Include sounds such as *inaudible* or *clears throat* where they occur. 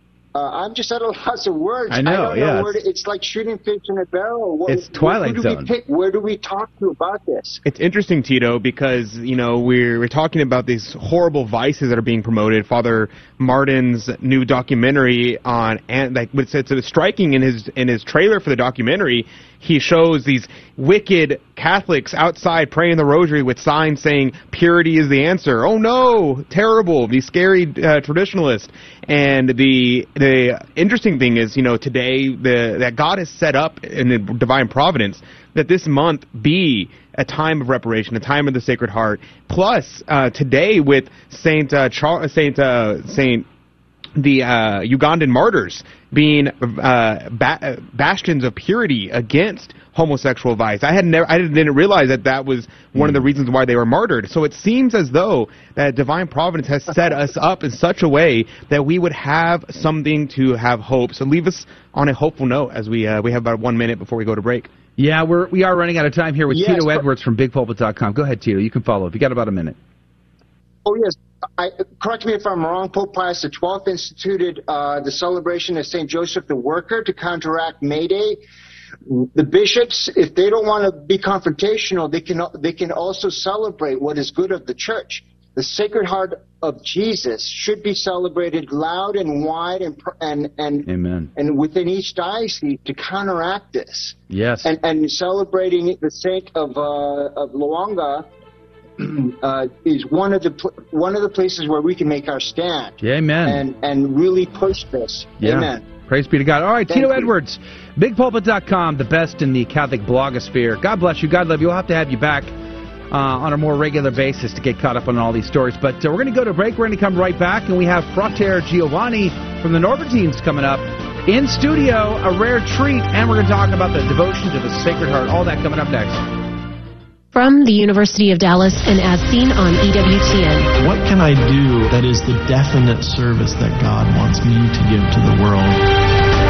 uh, I'm just at a loss of words. I know, don't yeah, know where to, it's- it's like shooting fish in a barrel. What, It's Twilight do Zone. We pick? Where do we talk to about this? It's interesting, Tito, because you know we're we're talking about these horrible vices that are being promoted. Father Martin's new documentary on and like it's, it's striking in his in his trailer for the documentary. He shows these wicked Catholics outside praying the Rosary with signs saying "Purity is the answer." Oh no, terrible! These scary uh, traditionalists. And the the interesting thing is, you know, today the that God has set up in the divine providence that this month be a time of reparation, a time of the Sacred Heart. Plus, uh, today with Saint uh, Char- Saint uh, Saint the uh, Ugandan martyrs being uh, ba- uh, bastions of purity against homosexual vice. I had never, I didn't realize that that was one of the reasons why they were martyred. So it seems as though that divine providence has set us up in such a way that we would have something to have hope. So leave us on a hopeful note as we uh, we have about one minute before we go to break. Yeah, we're we are running out of time here with Yes, Tito but- Edwards from BigPulpit.com. Go ahead, Tito. You can follow. If you got about a minute. Oh yes. I, correct me if I'm wrong. Pope Pius XII instituted uh, the celebration of Saint Joseph the Worker to counteract May Day. The bishops, if they don't want to be confrontational, they can they can also celebrate what is good of the church. The Sacred Heart of Jesus should be celebrated loud and wide and and and Amen. and within each diocese to counteract this Yes. and, and celebrating the saint of uh, of Lwanga *clears throat* uh, is one of the pl- one of the places where we can make our stand. Yeah, amen. And and really push this. Yeah. Amen. Praise be to God. All right, Thank Tito you. Edwards, bigpulpit.com, the best in the Catholic blogosphere. God bless you. God love you. We'll have to have you back uh, on a more regular basis to get caught up on all these stories. But uh, we're going to go to break. We're going to come right back, and we have Frater Giovanni from the Norbertines coming up in studio, a rare treat, and we're going to talk about the devotion to the Sacred Heart. All that coming up next. From the University of Dallas and as seen on EWTN. What can I do that is the definite service that God wants me to give to the world?